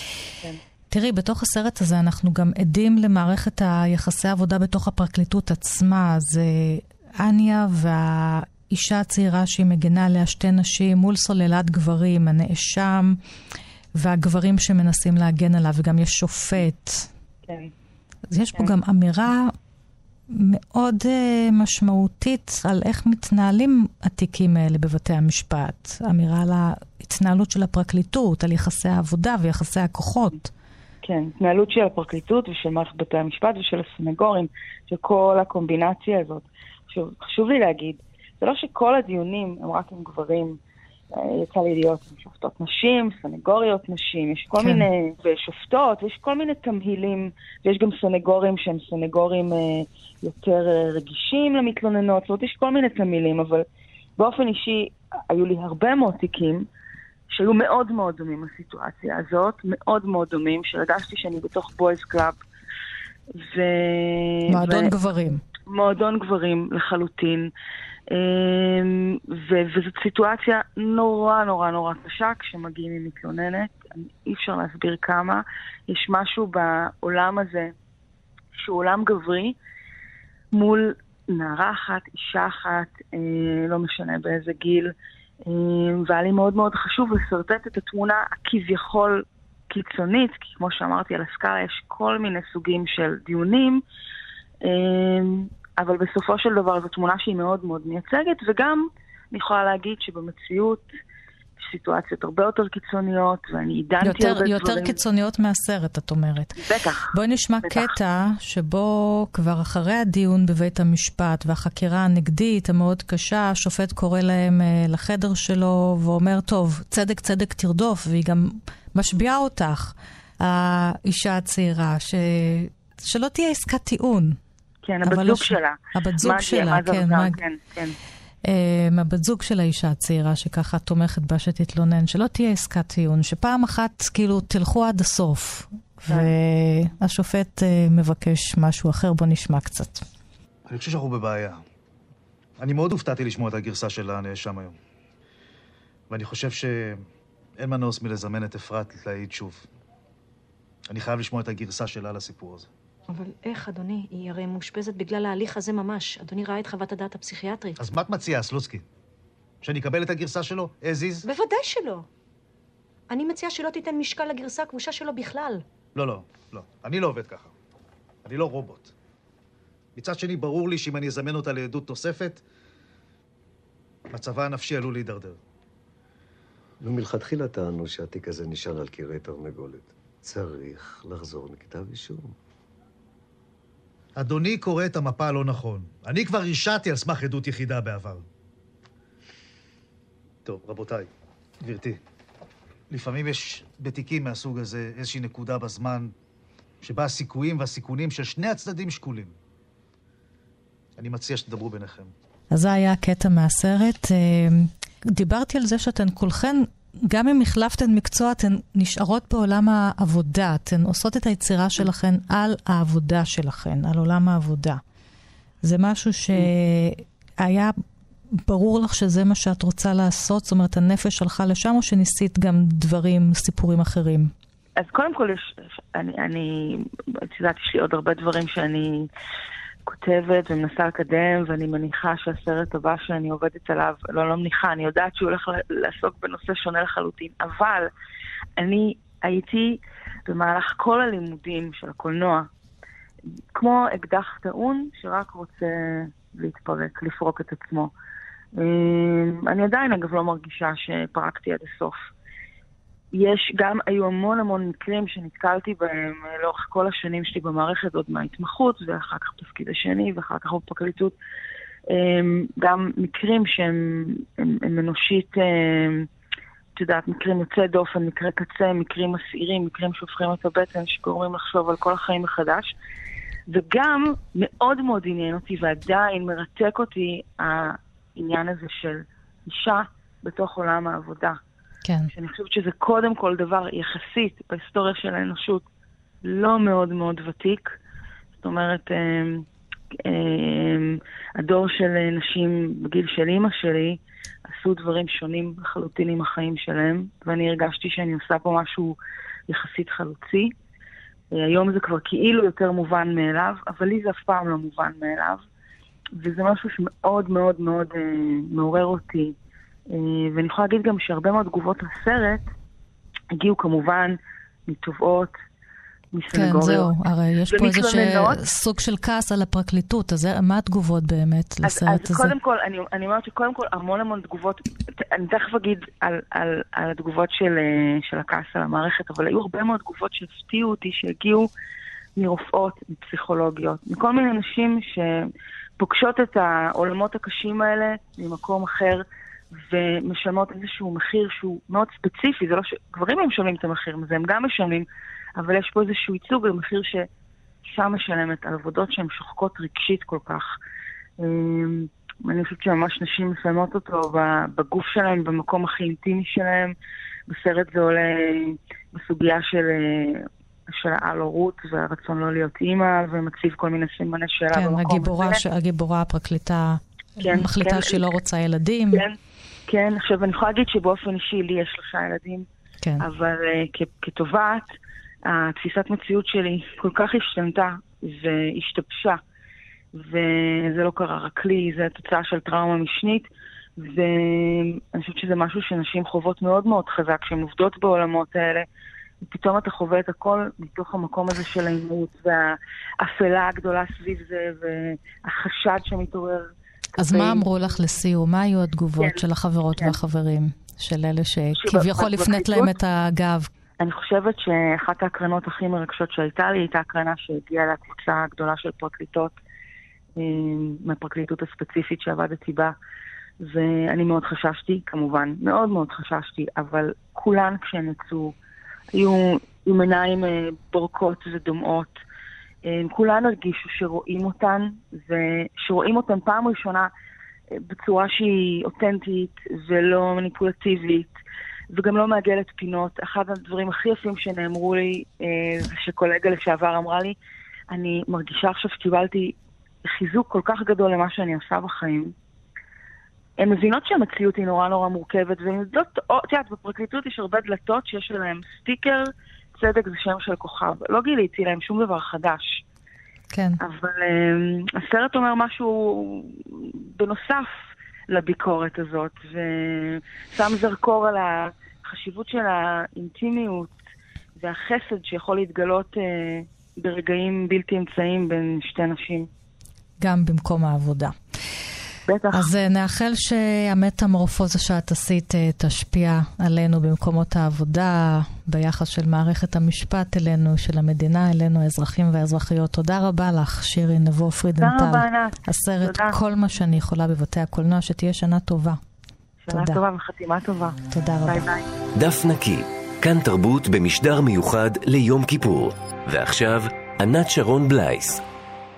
כן. תראי, בתוך הסרט הזה אנחנו גם עדים למערכת היחסי העבודה בתוך הפרקליטות עצמה. זה אניה והאישה הצעירה שהיא מגנה עליה שתי נשים מול סוללת גברים, הנאשם והגברים שמנסים להגן עליו, וגם יש שופט. כן. אז יש כן. פה גם אמירה מאוד uh, משמעותית על איך מתנהלים התיקים האלה בבתי המשפט. אמירה על ההתנהלות של הפרקליטות, על יחסי העבודה ויחסי הכוחות. כן, התנהלות של הפרקליטות ושל מערכת בתי המשפט ושל הסנגורים, של כל הקומבינציה הזאת. חשוב, חשוב לי להגיד, זה לא שכל הדיונים הם רק עם גברים. אה, יצא לי להיות עם שופטות נשים, סנגוריות נשים, יש כל כן. מיני, ושופטות, ויש כל מיני תמהילים, ויש גם סנגורים שהם סנגורים אה, יותר אה, רגישים למתלוננות, זאת אומרת, יש כל מיני תמהילים, אבל באופן אישי, היו לי הרבה מאוד תיקים שהיו מאוד מאוד דומים לסיטואציה הזאת, מאוד מאוד דומים, שהרגשתי שאני בתוך בויז קלאב. ו... מועדון ו... גברים. מועדון גברים לחלוטין. אמ, ו- וזאת סיטואציה נורא נורא נורא קשה כשמגיעים עם מתלוננת, אי אפשר להסביר כמה. יש משהו בעולם הזה שהוא עולם גברי מול נערה אחת, אישה אחת, אה, לא משנה באיזה גיל, אה, והיה לי מאוד מאוד חשוב לשרטט את התמונה הכביכול קיצונית, כי כמו שאמרתי על הסקאלה יש כל מיני סוגים של דיונים. אה, אבל בסופו של דבר זו תמונה שהיא מאוד מאוד מייצגת, וגם אני יכולה להגיד שבמציאות יש סיטואציות הרבה יותר קיצוניות, ואני עידנתי יותר, הרבה יותר דברים. יותר קיצוניות מהסרט, את אומרת. בטח. בואי נשמע בטח. קטע שבו כבר אחרי הדיון בבית המשפט והחקירה הנגדית המאוד קשה, השופט קורא להם uh, לחדר שלו ואומר, טוב, צדק צדק תרדוף, והיא גם משביעה אותך, האישה הצעירה, ש... שלא תהיה עסקת טיעון. כן, הבת זוג שלה. הבת זוג שלה, כן. מה... כן, כן. Um, הבת זוג של האישה הצעירה שככה תומכת בה שתתלונן, שלא תהיה עסקת טיעון, שפעם אחת כאילו תלכו עד הסוף. כן. והשופט uh, מבקש משהו אחר, בוא נשמע קצת. אני חושב שאנחנו בבעיה. אני מאוד הופתעתי לשמוע את הגרסה של הנאשם היום. ואני חושב שאין מנוס מלזמן את אפרת להעיד שוב. אני חייב לשמוע את הגרסה שלה לסיפור הזה. אבל איך, אדוני? היא הרי מאושפזת בגלל ההליך הזה ממש. אדוני ראה את חוות הדעת הפסיכיאטרית. אז מה את מציעה, סלוצקי? שאני אקבל את הגרסה שלו, as is? בוודאי שלא. אני מציעה שלא תיתן משקל לגרסה הכבושה שלו בכלל. לא, לא, לא. אני לא עובד ככה. אני לא רובוט. מצד שני, ברור לי שאם אני אזמן אותה לעדות נוספת, מצבה הנפשי עלול להידרדר. נו, מלכתחילה טענו שהתיק הזה נשען על קירי תרנגולת. צריך לחזור מכתב אישום. אדוני קורא את המפה הלא נכון. אני כבר הרשעתי על סמך עדות יחידה בעבר. טוב, רבותיי, גברתי, לפעמים יש בתיקים מהסוג הזה איזושהי נקודה בזמן שבה הסיכויים והסיכונים של שני הצדדים שקולים. אני מציע שתדברו ביניכם. אז זה היה הקטע מהסרט. אה, דיברתי על זה שאתן כולכן גם אם החלפתן מקצוע, אתן נשארות בעולם העבודה, אתן עושות את היצירה שלכן על העבודה שלכן, על עולם העבודה. זה משהו שהיה ברור לך שזה מה שאת רוצה לעשות? זאת אומרת, הנפש הלכה לשם, או שניסית גם דברים, סיפורים אחרים? אז קודם כל, יש, אני, אני, את יודעת, יש לי עוד הרבה דברים שאני כותבת ומנסה לקדם, ואני מניחה שהסרט הבא שאני עובדת עליו, לא, לא מניחה, אני יודעת שהוא הולך לעסוק בנושא שונה לחלוטין, אבל אני הייתי במהלך כל הלימודים של הקולנוע, כמו אקדח טעון שרק רוצה להתפרק, לפרוק את עצמו. אמ, אני עדיין, אגב, לא מרגישה שפרקתי עד הסוף. יש גם, היו המון המון מקרים שנתקלתי בהם אה, לאורך כל השנים שלי במערכת, עוד מההתמחות, ואחר כך בתפקיד השני, ואחר כך בפרקליטות. אמ, גם מקרים שהם הם, הם אנושית, אמ, את יודעת, מקרים יוצאי דופן, מקרי קצה, מקרים מסעירים, מקרים שהופכים את הבטן, שגורמים לחשוב על כל החיים מחדש. וגם מאוד מאוד עניין אותי, ועדיין מרתק אותי העניין הזה של אישה בתוך עולם העבודה. כן. שאני חושבת שזה קודם כל דבר יחסית בהיסטוריה של האנושות לא מאוד מאוד ותיק. זאת אומרת, אה, אה, הדור של נשים בגיל של אימא שלי עשו דברים שונים לחלוטין עם החיים שלהם, ואני הרגשתי שאני עושה פה משהו יחסית חלוצי. אה, היום זה כבר כאילו יותר מובן מאליו, אבל לי זה אף פעם לא מובן מאליו. וזה משהו שמאוד מאוד מאוד אה, מעורר אותי. אה, ואני יכולה להגיד גם שהרבה מאוד תגובות לסרט הגיעו כמובן מתובעות, מסנגוריות. כן, זהו, הרי יש פה איזה סוג של כעס על הפרקליטות, אז מה התגובות באמת אז, לסרט אז הזה? אז קודם כל, אני, אני אומרת שקודם כל המון המון תגובות, אני תכף אגיד על, על, על התגובות של, אה, של הכעס על המערכת, אבל היו הרבה מאוד תגובות שהפתיעו אותי, שהגיעו מרופאות, מפסיכולוגיות, מכל מיני אנשים ש... פוגשות את העולמות הקשים האלה ממקום אחר ומשלמות איזשהו מחיר שהוא מאוד ספציפי, זה לא ש... גברים לא משלמים את המחיר הזה, הם גם משלמים, אבל יש פה איזשהו ייצוג למחיר שאישה משלמת על עבודות שהן שוחקות רגשית כל כך. אמ, אני חושבת שממש נשים מסיימות אותו בגוף שלהם, במקום הכי אינטימי שלהם. בסרט זה עולה בסוגיה של אה, של העל-הורות והרצון לא להיות אימא, ומציב כל מיני סימני שאלה כן, במקום הגיבורה הזה. כן, הגיבורה, הפרקליטה, כן, מחליטה כן, שהיא לא רוצה ילדים. כן, כן. עכשיו, אני יכולה להגיד שבאופן אישי לי יש שלושה ילדים, כן. אבל uh, כתובעת, התפיסת מציאות שלי כל כך השתנתה והשתבשה, וזה לא קרה רק לי, זה תוצאה של טראומה משנית. ואני חושבת שזה משהו שנשים חוות מאוד מאוד חזק, כשהן עובדות בעולמות האלה, ופתאום אתה חווה את הכל מתוך המקום הזה של האימוץ, והאפלה הגדולה סביב זה, והחשד שמתעורר. אז מה אמרו לך לסיום? מה היו התגובות כן, של החברות כן. והחברים? של אלה שכביכול הפנית להם את הגב? אני חושבת שאחת ההקרנות הכי מרגשות שהייתה לי הייתה הקרנה שהגיעה לקבוצה הגדולה של פרקליטות, אה, מהפרקליטות הספציפית שעבדתי בה, ואני מאוד חששתי, כמובן, מאוד מאוד חששתי, אבל כולן כשהן יצאו היו עם עיניים אה, בורקות ודומעות. אה, כולן הרגישו שרואים אותן, ושרואים אותן פעם ראשונה אה, בצורה שהיא אותנטית ולא מניפולטיבית, וגם לא מעגלת פינות. אחד הדברים הכי יפים שנאמרו לי, זה שקולגה לשעבר אמרה לי, אני מרגישה עכשיו שקיבלתי חיזוק כל כך גדול למה שאני עושה בחיים, הן מבינות שהמציאות היא נורא נורא מורכבת, והן יודעות, את יודעת, בפרקליטות יש הרבה דלתות שיש עליהן סטיקר, צדק זה שם של כוכב. לא גיליתי להם שום דבר חדש. כן. אבל um, הסרט אומר משהו בנוסף לביקורת הזאת, ושם זרקור על החשיבות של האינטימיות והחסד שיכול להתגלות uh, ברגעים בלתי אמצעיים בין שתי נשים. גם במקום העבודה. בטח. אז אה, נאחל שהמטמורפוזה שאת עשית אה, תשפיע עלינו במקומות העבודה, ביחס של מערכת המשפט אלינו, של המדינה אלינו, האזרחים והאזרחיות. תודה רבה לך, שירי נבו פרידנטל. תודה רבה, ענת. הסרט תודה. כל מה שאני יכולה בבתי הקולנוע, שתהיה שנה טובה. שנה תודה. טובה וחתימה טובה. תודה רבה. ביי ביי. דף נקי, כאן תרבות במשדר מיוחד ליום כיפור. ועכשיו, ענת שרון בלייס.